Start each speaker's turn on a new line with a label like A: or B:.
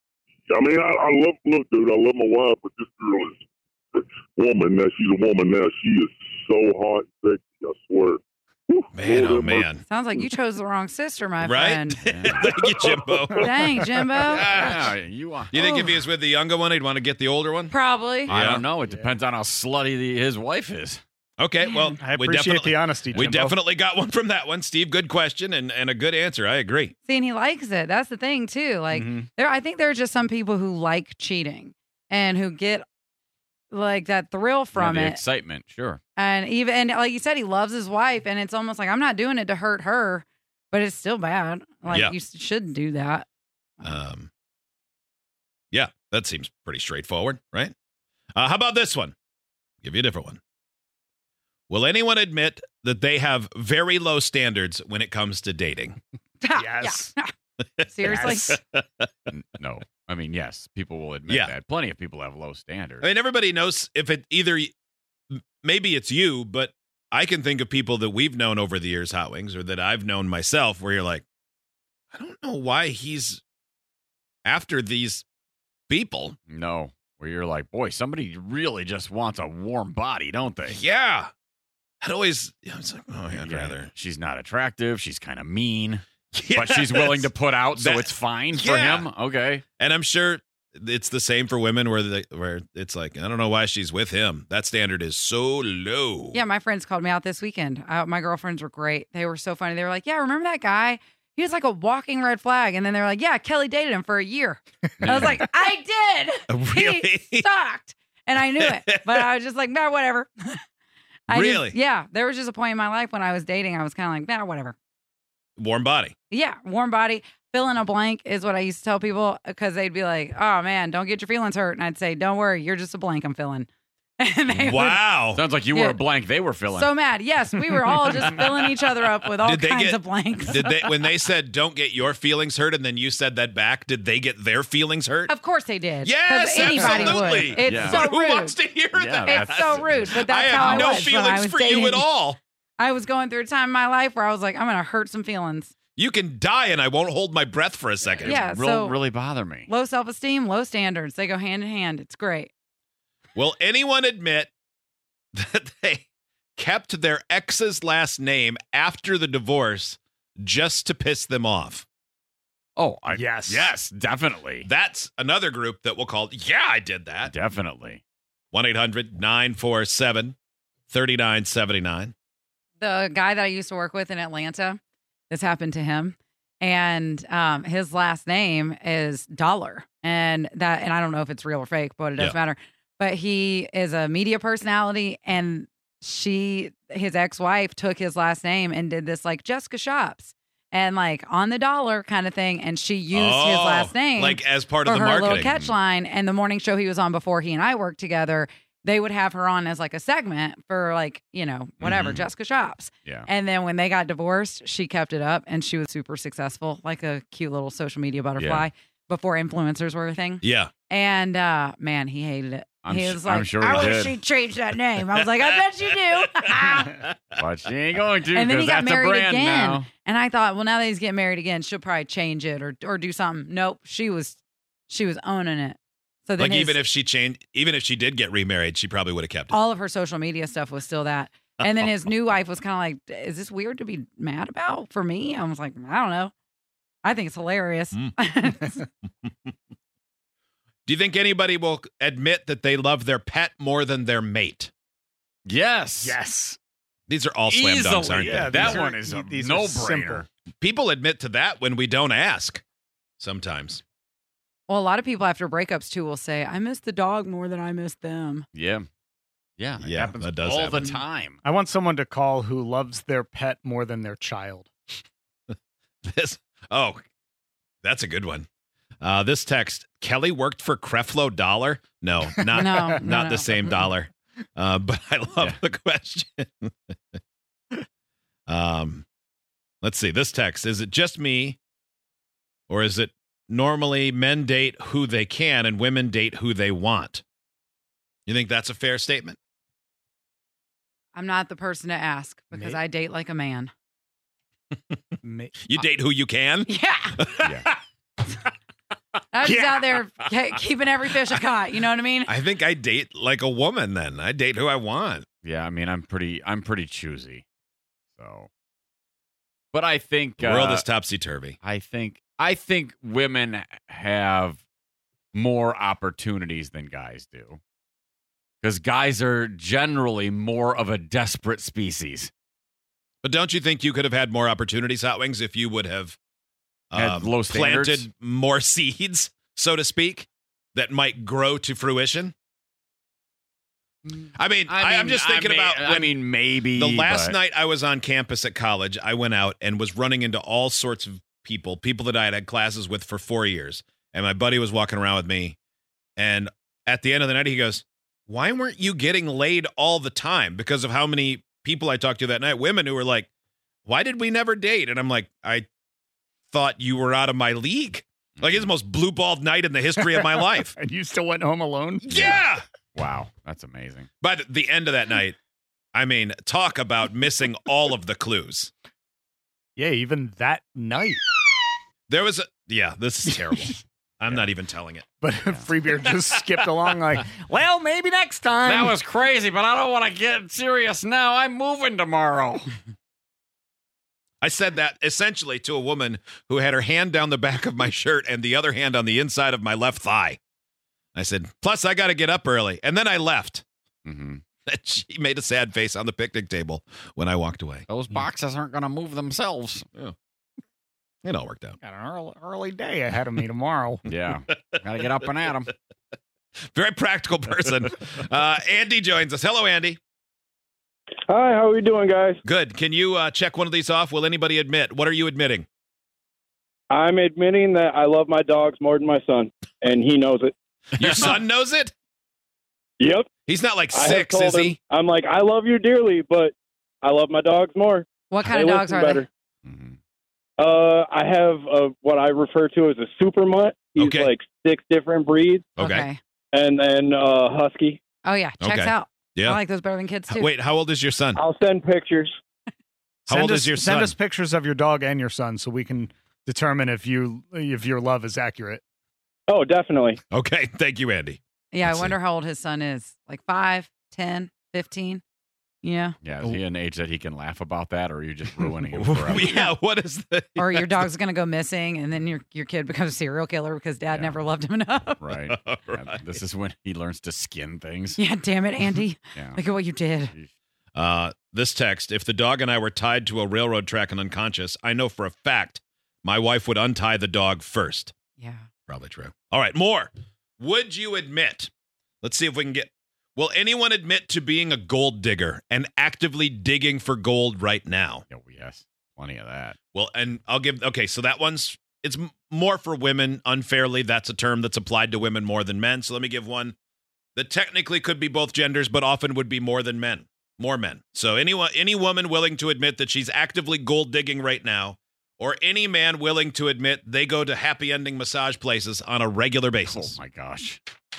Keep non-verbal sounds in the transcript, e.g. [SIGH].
A: I mean, I, I love look, dude. I love my wife, but this girl is woman now. She's a woman now. She is so hot, and sexy. I swear. Whew,
B: God. man,
A: Lord
B: oh
A: have mercy.
B: man,
C: Sounds like you chose the wrong sister, my
B: right? [LAUGHS]
C: friend.
B: Thank you, Jimbo.
C: Dang,
D: [LAUGHS]
C: Jimbo.
D: Yeah, you are.
B: You think if he was with the younger one, he'd want to get the older one?
C: Probably.
D: I
B: Yeah.
D: don't know. It depends on how slutty the, his wife is.
B: Okay, well,
E: I
B: we
E: appreciate
B: definitely
E: the honesty. Jimbo.
B: we definitely got one from that one, Steve. Good question and and a good answer. I agree.
C: See, and he likes it. That's the thing too. Like
D: Mm-hmm.
B: Mhm.
C: there, I think there are just some people who like cheating and who get like that thrill
D: You know,
C: from
D: the
C: it.
D: excitement, sure.
C: and even and like you said, he loves his wife, and it's almost like I'm not doing it to hurt her, but it's still bad. Like
B: Yeah.
C: you s- shouldn't do that. [LAUGHS]
B: Um, yeah, that seems pretty straightforward, right? Uh, how about this one? Give you a different one. Will anyone admit that they have very low standards when it comes to dating?
C: Yeah.
E: Yes.
C: Seriously.
E: Yes.
D: N- no, I mean yes, people will admit
B: Yeah.
D: that. Plenty of people have low standards.
B: I mean, everybody knows if it either m- maybe it's you, but I can think of people that we've known over the years, Hot Wings, or that I've known myself, where you're like, I don't know why he's after these people.
D: no, where you're like, boy, somebody really just wants a warm body, don't they?
B: Yeah. I'd always, I was like, oh, yeah, I'd
D: Yeah,
B: rather.
D: She's not attractive. She's kind of mean,
B: Yeah,
D: but she's
B: [LAUGHS]
D: willing
B: that's-
D: to put out, so
B: that-
D: it's fine for
B: Yeah.
D: him. Okay.
B: And I'm sure it's the same for women where they, where it's like, I don't know why she's with him. That standard is so low. [LAUGHS]
C: Yeah, my friends called me out this weekend. Uh, my girlfriends were great. They were so funny. They were like, "Yeah, remember that guy? He was like a walking red flag." And then they were like, "Yeah, Kelly dated him for a year." I
B: [LAUGHS]
C: was like, "I did."
B: really?
C: He sucked. And I knew it. But I was just like, nah, whatever. [LAUGHS] just-
B: Really?
C: yeah. There was just a point in my life when I was dating, I was kind of like, nah, whatever.
B: Warm body.
C: Yeah. Warm body. Fill in a blank is what I used to tell people because they'd be like, oh man, don't get your feelings hurt. And I'd say, don't worry, you're just a blank I'm filling. [LAUGHS] And they
B: Wow.
D: Sounds like you
C: Yeah.
D: were a blank they were
C: were
D: filling.
C: so mad. Yes. We were
B: [LAUGHS]
C: all just filling each other up with all
B: Did they
C: kinds
B: get-
C: of blanks.
B: Did they when they said don't get your feelings hurt and then you said that back, did they get their feelings hurt?
C: [LAUGHS] of course they did. 'cause
B: Yes,
C: anybody
B: absolutely.
C: would. It's
D: Yeah.
C: so
B: Who
C: rude.
B: wants to hear
D: Yeah,
B: that?
C: it's so rude, but that's
B: I
C: how
B: have
C: I
B: no
C: was when I
B: feelings
C: was
B: for you at
C: dating.
B: all.
C: I was going through a time in my life where I was like, I'm going to hurt some feelings.
B: You can die and I won't hold my breath for a second.
C: Yeah,
D: It
C: so-
D: will really bother me.
C: Low self esteem, low standards. They go hand in hand. It's great.
B: Will anyone admit [LAUGHS] that they kept their ex's last name after the divorce just to piss them off?
D: Oh, I,
E: Yes.
D: yes, definitely,
B: That's another group that will call, yeah, I did that.
D: definitely.
B: 1 800 947 3979.
C: The guy that I used to work with in Atlanta, this happened to him. And um, his last name is Dollar. And that, and I don't know if it's real or fake, but it doesn't matter. But he is a media personality. And she, his ex wife, took his last name and did this like Jessica Shops and like on the dollar kind of thing. And she used his
B: Oh,
C: last name.
B: Like as part
C: for
B: of the
C: her
B: marketing.
C: little catch line and the morning show he was on before he and I worked together. They would have her on as like a segment for like, you know, whatever,
B: Mhm.
C: Jessica Shops.
D: Yeah.
C: And then when they got divorced, she kept it up and she was super successful, like a cute little social media butterfly before influencers were a thing.
B: Yeah.
C: And uh man, he hated it.
D: I'm,
C: he
D: su-
C: was like,
D: I'm sure
C: I
D: he
C: wish
D: did,
C: she changed that name. I was like, I bet you
B: [LAUGHS]
D: [LAUGHS]
C: do. [LAUGHS]
D: but she ain't going to.
C: And then he
D: 'cause
C: got
D: that's a
C: married
D: brand
C: again.
D: now.
C: and I thought, well, now that he's getting married again, she'll probably change it or or do something. Nope. She was she was owning it. So
B: Like
C: then his-
B: even if she changed, even if she did get remarried, she probably would have kept it.
C: all of her social media stuff was still that. Oh,
B: Uh,
C: And
B: oh.
C: then his new wife was kind of like, "Is this weird to be mad about for me?" I was like, "I don't know. I think it's hilarious."
B: Mm. Do you think anybody will admit that they love their pet more than their mate?
D: Yes.
E: Yes.
B: These are all slam dunks,
D: Easily,
B: aren't
D: yeah.
B: they?
D: that
E: these
D: one is a
E: these are
D: no-brainer.
E: simple.
B: People admit to that when we don't ask sometimes.
C: [LAUGHS]
B: [LAUGHS]
C: well, a lot of people after breakups too will say, "I miss the dog more than I miss them."
D: Yeah. Yeah. it
B: Yeah,
D: happens
B: that does
D: all
B: happen.
D: the time.
E: I want someone to call who loves their pet more than their child.
B: This, oh, that's a good one. Uh, this text Kelly worked for Creflo Dollar. No, [LAUGHS] not,
C: no, no,
B: [LAUGHS] not the
C: no.
B: same dollar. Uh, [LAUGHS] but I love
D: Yeah.
B: the question. [LAUGHS] um, let's see. This text is it just me, or is it normally men date who they can and women date who they want? You think that's a fair statement?
C: I'm not the person to ask because
E: May-
C: I date like
B: [LAUGHS]
C: a man.
E: Ma-
C: Uh,
B: You date who you can.
C: [LAUGHS] Yeah. I'm just out there ke- keeping every fish I caught. You know what I
B: [LAUGHS]
C: mean?
B: I think I date like a woman. Then I date who I want.
D: Yeah, I mean, I'm pretty, I'm pretty choosy. So, but I think
B: The world
D: uh,
B: is topsy turvy.
D: I think I think women have more opportunities than guys do. Because guys are generally more of a desperate species.
B: But don't you think you could have had more opportunities, Hot Wings, if you would have um,
D: Had low standards?
B: planted more [LAUGHS] seeds, so to speak, that might grow to fruition? I mean, Mm, I I, am just thinking
D: may-
B: about.
D: I
B: when-
D: mean, maybe
B: The last
D: but-
B: night I was on campus at college, I went out and was running into all sorts of people, people that I had had classes with for four years. And my buddy was walking around with me. And at the end of the night, he goes, Why weren't you getting laid all the time? Because of how many people I talked to that night, women who were like, Why did we never date? And I'm like, I thought you were out of my league. Like,
D: Mm-hmm.
B: it's the most blue balled night in the history of my life.
E: [LAUGHS] and you still went home alone?
B: yeah.
D: Wow, that's amazing.
B: By the- the end of that night, I mean, talk about missing all of the clues.
E: Yeah, even that night. [LAUGHS]
B: There was a yeah. This is terrible. I'm not even telling it.
E: But Freebeard just skipped along [LAUGHS] like, well, maybe next
B: Um,
E: time.
D: that was crazy, but I don't want to get serious now. I'm
B: [LAUGHS]
D: moving tomorrow.
B: I said that essentially to a woman who had her hand down the back of my shirt and the other hand on the inside of my left thigh. I said, "Plus, I got to get up early," and then I left. [LAUGHS]
D: hmm
B: She made a sad face on the picnic table when I walked away.
D: Those boxes aren't going to move themselves.
B: It all worked out.
E: Got an early, early day ahead of me tomorrow.
D: [LAUGHS] Yeah, got to get up and at them.
B: Very practical person. Uh, Andy joins us. Hello, Andy.
F: Hi, how are you doing, guys?
B: Good. Can you uh, check one of these off? Will anybody admit? What are you admitting?
F: I'm admitting that I love my dogs more than my son, and he knows it.
B: Your son knows it.
F: Yep.
B: He's not like
F: I have
B: six,
F: told
B: is he?
F: him- I'm like, I love you dearly, but I love my dogs more.
C: What kind
F: they
C: of dogs
F: listen
C: are
F: better.
C: they?
D: hmm
F: Uh, I have uh, what I refer to as a super mutt. He's
B: Okay.
F: like six different breeds, and then uh, husky.
C: Oh yeah, checks
B: Okay.
C: out.
B: Yeah. Uh,
C: I like those better than kids too.
B: Wait, how old is your son?
F: I'll send pictures.
B: How
E: Send
B: old
E: us,
B: is your
E: Send
B: son?
E: us pictures of your dog and your son so we can determine if you if your love is accurate.
F: Oh, definitely.
B: Okay, [LAUGHS] thank you, Andy.
C: Yeah, I
B: Let's see.
C: wonder how old his son is. Like five, ten, fifteen. Yeah.
D: Yeah, is he an age that he can laugh about that, or are
B: [LAUGHS]
D: you just ruining him forever?
B: Oh. yeah, what is the
C: Or
B: [LAUGHS]
C: your dog's going to go missing and then your your kid becomes a serial killer because dad
D: Yeah.
C: never loved him [LAUGHS] enough.
D: right.
B: [LAUGHS] All
D: Yeah,
B: right.
D: This is when he learns to
B: [LAUGHS]
D: skin things.
C: Yeah, damn it, Andy.
D: Yeah.
C: Look at what you did.
B: Uh, this text: If the dog and I were tied to a railroad track and unconscious, I know for a fact my wife would untie the dog first.
C: Yeah.
B: Probably true. All right, more. Would you admit? Let's see if we can get. Will anyone admit to being a gold digger and actively digging for gold right now?
D: Oh, yes. Plenty of that.
B: Well, and I'll give. Okay, so that one's it's m- more for women unfairly. That's a term that's applied to women more than men. So let me give one that technically could be both genders, but often would be more than men, more men. So anyone, any woman willing to admit that she's actively gold digging right now, or any man willing to admit they go to happy ending massage places on a regular
D: Oh
B: basis.
D: my gosh.